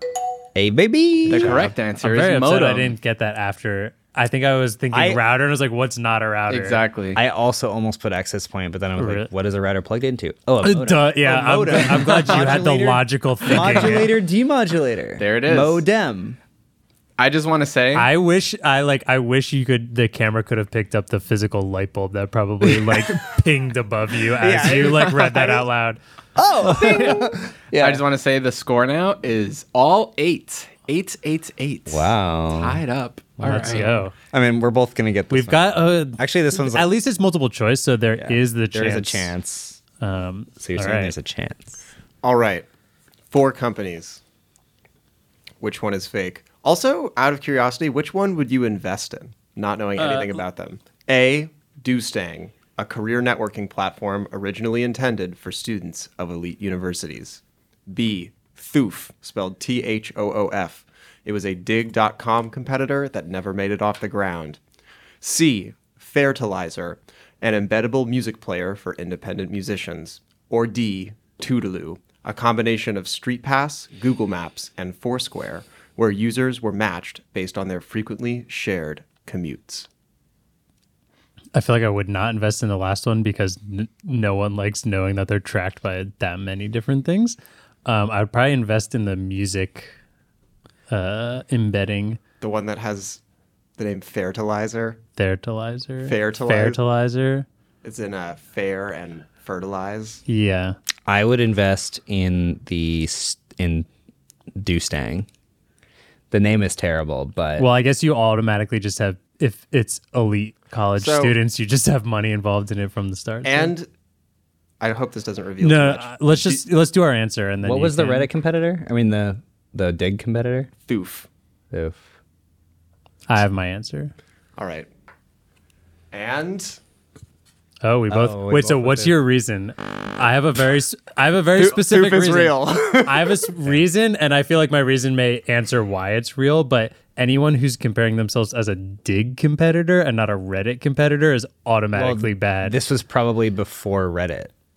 Hey, baby. The correct answer I'm is very upset modem. I didn't get that after. I think I was thinking I- router and I was like, what's not a router? Exactly. I also almost put access point, but then I was Really? like, what is a router plugged into? Oh, a Uh, modem. duh, yeah, I'm, modem. I'm glad you had the Modulator. logical thinking. modulator, demodulator. There it is. Modem. I just want to say I wish I like I wish you could the camera could have picked up the physical light bulb that probably like pinged above you as Yeah. you like read that out loud. Yeah. I just want to say the score now is all eight. Eight, eight, eight. wow. Tied up. All Let's right. go. I mean, we're both gonna get. This We've one. got uh, Actually, this one's at least it's multiple choice, so there is the there chance. is a chance. Um, So you're all saying right. there's a chance. All right. Four companies. Which one is fake? Also, out of curiosity, which one would you invest in, not knowing anything about them? A. Doostang, a career networking platform originally intended for students of elite universities. B. Thoof, spelled T H O O F. It was a dig.com competitor that never made it off the ground. C. Fertilizer, an embeddable music player for independent musicians. Or D. Toodaloo, a combination of Street Pass, Google Maps, and Foursquare, where users were matched based on their frequently shared commutes. I feel like I would not invest in the last one because n- no one likes knowing that they're tracked by that many different things. Um, I would probably invest in the music uh, embedding The one that has the name Fertilizer. fertilizer. Fertilize- Fertilizer. It's in a fair and fertilize. Yeah. I would invest in the s- in Doostang. The name is terrible, but Well, I guess you automatically just have if it's elite college So- students, you just have money involved in it from the start. So- And I hope this doesn't reveal no, too much. uh, let's just let's do our answer and then. what you was the can- Reddit competitor? I mean, the the Dig competitor. Thoof. Oof. I have my answer. All right. And Oh, we both. Oh, we wait, so both what's did. your reason? I have a very, s- I have a very Thoof- specific Thoof is reason. real. I have a s- reason, and I feel like my reason may answer why it's real. But anyone who's comparing themselves as a Dig competitor and not a Reddit competitor is automatically bad. This was probably before Reddit.